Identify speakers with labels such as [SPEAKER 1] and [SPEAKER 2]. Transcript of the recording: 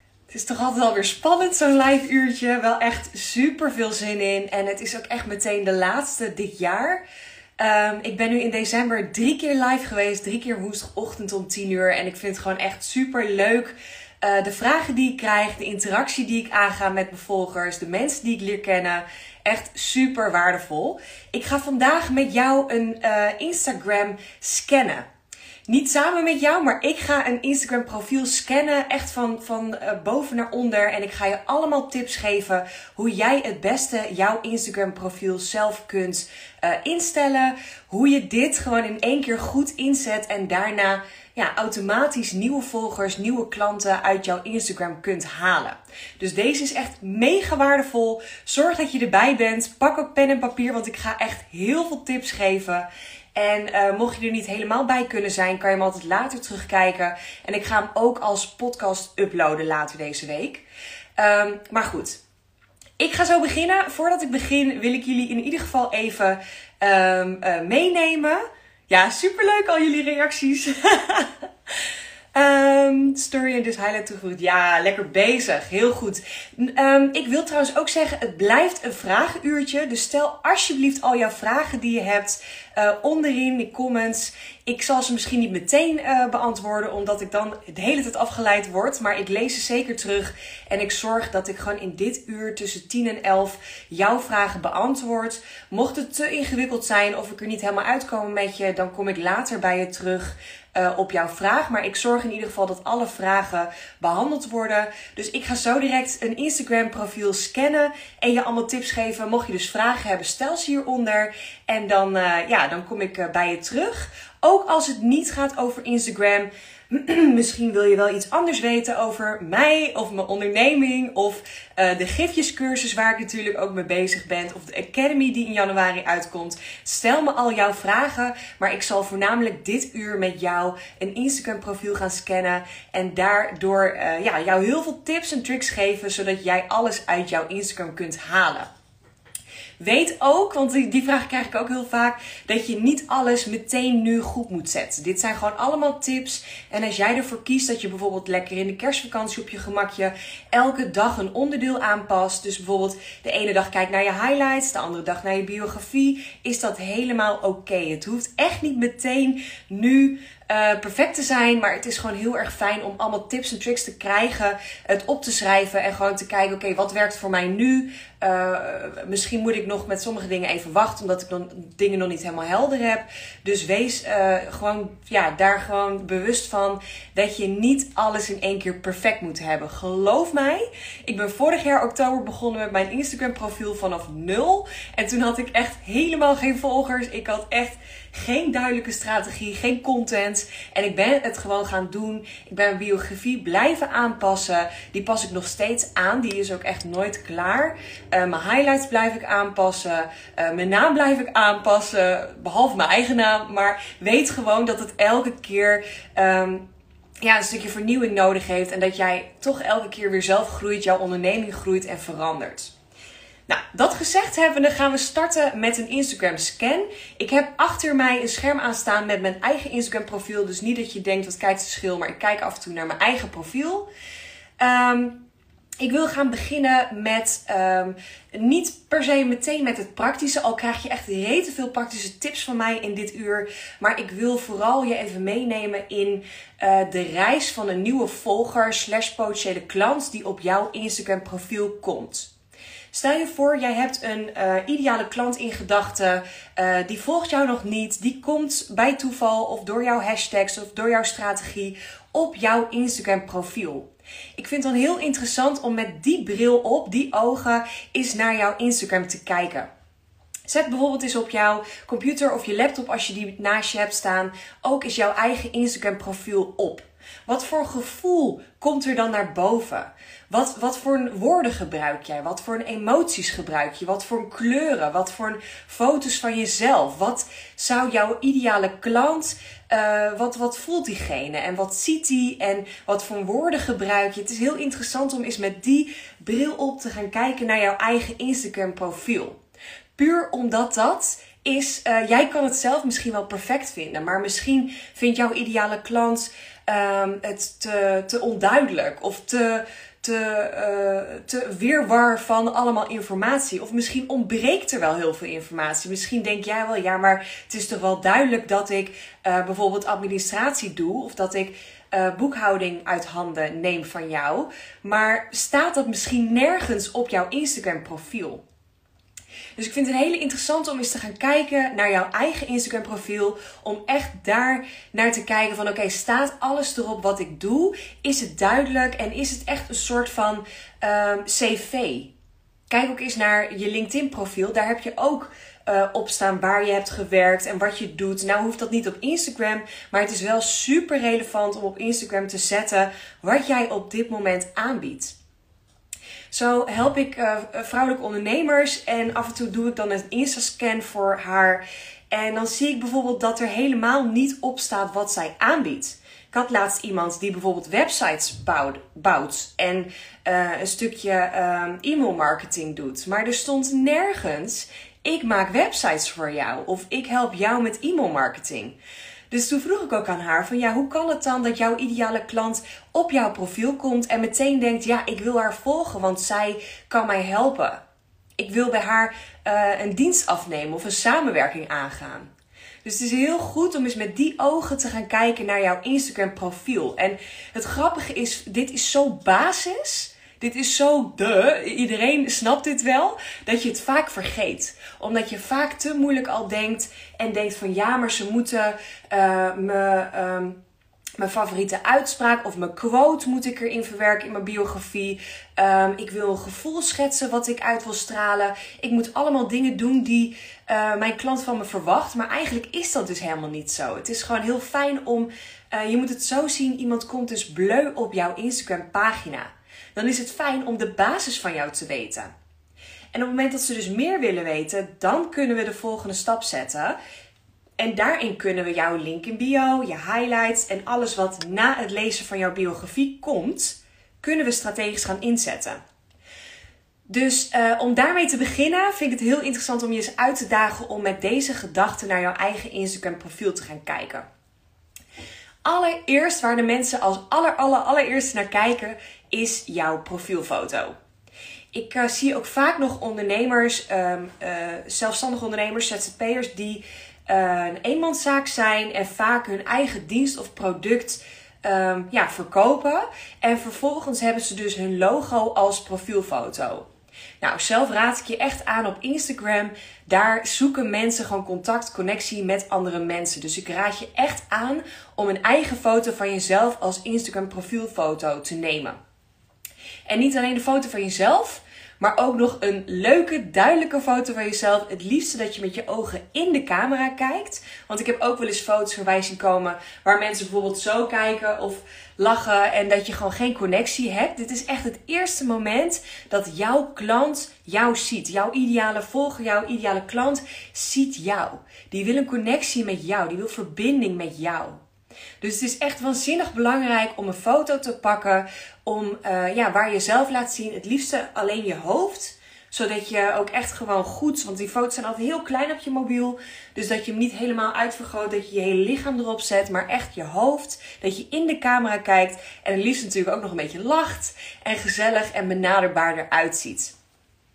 [SPEAKER 1] Het is toch altijd alweer spannend, zo'n live uurtje. Wel echt super veel zin in. En het is ook echt meteen de laatste dit jaar. Ehm, ik ben nu in december drie keer live geweest. Drie keer woensdagochtend om 10 uur. En ik vind het gewoon echt super leuk. Uh, de vragen die ik krijg, de interactie die ik aanga met mijn volgers, de mensen die ik leer kennen. Echt super waardevol. Ik ga vandaag met jou een uh, Instagram scannen. Niet samen met jou, maar ik ga een Instagram profiel scannen. Echt van, van uh, boven naar onder. En ik ga je allemaal tips geven hoe jij het beste jouw Instagram profiel zelf kunt uh, instellen. Hoe je dit gewoon in één keer goed inzet en daarna ja, automatisch nieuwe volgers, nieuwe klanten uit jouw Instagram kunt halen. Dus deze is echt mega waardevol. Zorg dat je erbij bent. Pak ook pen en papier, want ik ga echt heel veel tips geven. En uh, mocht je er niet helemaal bij kunnen zijn, kan je hem altijd later terugkijken. En ik ga hem ook als podcast uploaden later deze week. Um, maar goed, ik ga zo beginnen. Voordat ik begin, wil ik jullie in ieder geval even um, uh, meenemen. Ja, superleuk al jullie reacties. Um, story en dus highlight toegevoegd. Ja, lekker bezig. Heel goed. Um, ik wil trouwens ook zeggen, het blijft een vragenuurtje. Dus stel alsjeblieft al jouw vragen die je hebt uh, onderin de comments. Ik zal ze misschien niet meteen uh, beantwoorden, omdat ik dan de hele tijd afgeleid word. Maar ik lees ze zeker terug. En ik zorg dat ik gewoon in dit uur tussen 10 en 11 jouw vragen beantwoord. Mocht het te ingewikkeld zijn of ik er niet helemaal uitkomen met je, dan kom ik later bij je terug. Uh, op jouw vraag. Maar ik zorg in ieder geval dat alle vragen behandeld worden. Dus ik ga zo direct een Instagram profiel scannen en je allemaal tips geven. Mocht je dus vragen hebben, stel ze hieronder. En dan, uh, ja, dan kom ik uh, bij je terug. Ook als het niet gaat over Instagram. Misschien wil je wel iets anders weten over mij of mijn onderneming of uh, de gifjescursus waar ik natuurlijk ook mee bezig ben of de Academy die in januari uitkomt. Stel me al jouw vragen, maar ik zal voornamelijk dit uur met jou een Instagram profiel gaan scannen en daardoor uh, ja, jou heel veel tips en tricks geven zodat jij alles uit jouw Instagram kunt halen. Weet ook, want die, vraag krijg ik ook heel vaak, dat je niet alles meteen nu goed moet zetten. Dit zijn gewoon allemaal tips. En als jij ervoor kiest dat je bijvoorbeeld lekker in de kerstvakantie op je gemakje elke dag een onderdeel aanpast. Dus bijvoorbeeld de ene dag kijk naar je highlights, de andere dag naar je biografie. Is dat helemaal oké. Het hoeft echt niet meteen nu uh, perfect te zijn. Maar het is gewoon heel erg fijn om allemaal tips en tricks te krijgen. Het op te schrijven en gewoon te kijken: oké, wat werkt voor mij nu? Uh, misschien moet ik nog met sommige dingen even wachten, omdat ik nog, dingen nog niet helemaal helder heb. Dus wees uh, gewoon, ja, daar gewoon bewust van dat je niet alles in één keer perfect moet hebben. Geloof mij, ik ben vorig jaar oktober begonnen met mijn Instagram profiel vanaf nul. En toen had ik echt helemaal geen volgers. Ik had echt geen duidelijke strategie, geen content. En ik ben het gewoon gaan doen. Ik ben mijn biografie blijven aanpassen. Die pas ik nog steeds aan. Die is ook echt nooit klaar. Uh, mijn highlights blijf ik aanpassen. Uh, mijn naam blijf ik aanpassen. Behalve mijn eigen naam. Maar weet gewoon dat het elke keer. Um, ja, een stukje vernieuwing nodig heeft. En dat jij toch elke keer weer zelf groeit, jouw onderneming groeit en verandert. Nou, dat gezegd hebben, dan gaan we starten met een Instagram scan. Ik heb achter mij een scherm aanstaan met mijn eigen Instagram profiel. Dus niet dat je denkt, wat kijkt het verschil, maar ik kijk af en toe naar mijn eigen profiel. Um, ik wil gaan beginnen met um, niet per se meteen met het praktische, al krijg je echt rete veel praktische tips van mij in dit uur. Maar ik wil vooral je even meenemen in uh, de reis van een nieuwe volger slash potentiële klant die op jouw Instagram profiel komt. Stel je voor, jij hebt een uh, ideale klant in gedachten. Uh, die volgt jou nog niet. Die komt bij toeval of door jouw hashtags of door jouw strategie op jouw Instagram profiel. Ik vind het dan heel interessant om met die bril op, die ogen, eens naar jouw Instagram te kijken. Zet bijvoorbeeld eens op jouw computer of je laptop als je die naast je hebt staan ook eens jouw eigen Instagram profiel op. Wat voor gevoel komt er dan naar boven? Wat, wat voor woorden gebruik jij? Wat voor emoties gebruik je? Wat voor kleuren? Wat voor foto's van jezelf? Wat zou jouw ideale klant, uh, wat, wat voelt diegene? En wat ziet hij? En wat voor woorden gebruik je? Het is heel interessant om eens met die bril op te gaan kijken naar jouw eigen Instagram profiel. Puur omdat dat is, uh, jij kan het zelf misschien wel perfect vinden, maar misschien vindt jouw ideale klant um, het te, te onduidelijk of te, te, uh, te weerwar van allemaal informatie. Of misschien ontbreekt er wel heel veel informatie. Misschien denk jij wel, ja, maar het is toch wel duidelijk dat ik uh, bijvoorbeeld administratie doe of dat ik boekhouding uit handen neem van jou. Maar staat dat misschien nergens op jouw Instagram profiel? Dus ik vind het een hele interessant om eens te gaan kijken naar jouw eigen Instagram profiel. Om echt daar naar te kijken van oké, staat alles erop wat ik doe? Is het duidelijk en is het echt een soort van um, cv? Kijk ook eens naar je LinkedIn profiel. Daar heb je ook uh, op staan waar je hebt gewerkt en wat je doet. Nou hoeft dat niet op Instagram, maar het is wel super relevant om op Instagram te zetten wat jij op dit moment aanbiedt. Zo help ik uh, vrouwelijke ondernemers en af en toe doe ik dan een Insta-scan voor haar. En dan zie ik bijvoorbeeld dat er helemaal niet op staat wat zij aanbiedt. Ik had laatst iemand die bijvoorbeeld websites bouwt, en uh, een stukje uh, e-mail marketing doet. Maar er stond nergens: ik maak websites voor jou of ik help jou met e-mail marketing. Dus toen vroeg ik ook aan haar van ja, hoe kan het dan dat jouw ideale klant op jouw profiel komt en meteen denkt ja, ik wil haar volgen, want zij kan mij helpen. Ik wil bij haar uh, een dienst afnemen of een samenwerking aangaan. Dus het is heel goed om eens met die ogen te gaan kijken naar jouw Instagram profiel. En het grappige is, dit is zo basis dit is zo de, iedereen snapt dit wel, dat je het vaak vergeet. Omdat je vaak te moeilijk al denkt en denkt van ja, maar ze moeten uh, me. Um, mijn favoriete uitspraak of mijn quote moet ik erin verwerken in mijn biografie. Um, ik wil een gevoel schetsen wat ik uit wil stralen. Ik moet allemaal dingen doen die uh, mijn klant van me verwacht. Maar eigenlijk is dat dus helemaal niet zo. Het is gewoon heel fijn om. Uh, je moet het zo zien: iemand komt dus bleu op jouw Instagram pagina dan is het fijn om de basis van jou te weten. En op het moment dat ze dus meer willen weten, dan kunnen we de volgende stap zetten. En daarin kunnen we jouw link in bio, je highlights en alles wat na het lezen van jouw biografie komt, kunnen we strategisch gaan inzetten. Dus uh, om daarmee te beginnen, vind ik het heel interessant om je eens uit te dagen om met deze gedachten naar jouw eigen Instagram profiel te gaan kijken. Allereerst waar de mensen als aller, aller, allereerst naar kijken, is jouw profielfoto. Ik uh, zie ook vaak nog ondernemers, um, zelfstandige ondernemers, ZZP'ers, die uh, een eenmanszaak zijn en vaak hun eigen dienst of product um, ja, verkopen. En vervolgens hebben ze dus hun logo als profielfoto. Nou, zelf raad ik je echt aan op Instagram. Daar zoeken mensen gewoon contact, connectie met andere mensen. Dus ik raad je echt aan om een eigen foto van jezelf als Instagram profielfoto te nemen. En niet alleen de foto van jezelf, maar ook nog een leuke, duidelijke foto van jezelf. Het liefste dat je met je ogen in de camera kijkt. Want ik heb ook wel eens foto's voorbij zien komen waar mensen bijvoorbeeld zo kijken of lachen en dat je gewoon geen connectie hebt. Dit is echt het eerste moment dat jouw klant jou ziet. Jouw ideale volger, jouw ideale klant ziet jou. Die wil een connectie met jou, die wil verbinding met jou. Dus het is echt waanzinnig belangrijk om een foto te pakken om, uh, ja, waar je zelf laat zien. Het liefste alleen je hoofd zodat je ook echt gewoon goed, want die foto's zijn altijd heel klein op je mobiel. Dus dat je hem niet helemaal uitvergroot, dat je je hele lichaam erop zet, maar echt je hoofd. Dat je in de camera kijkt en het liefst natuurlijk ook nog een beetje lacht en gezellig en benaderbaar eruit ziet.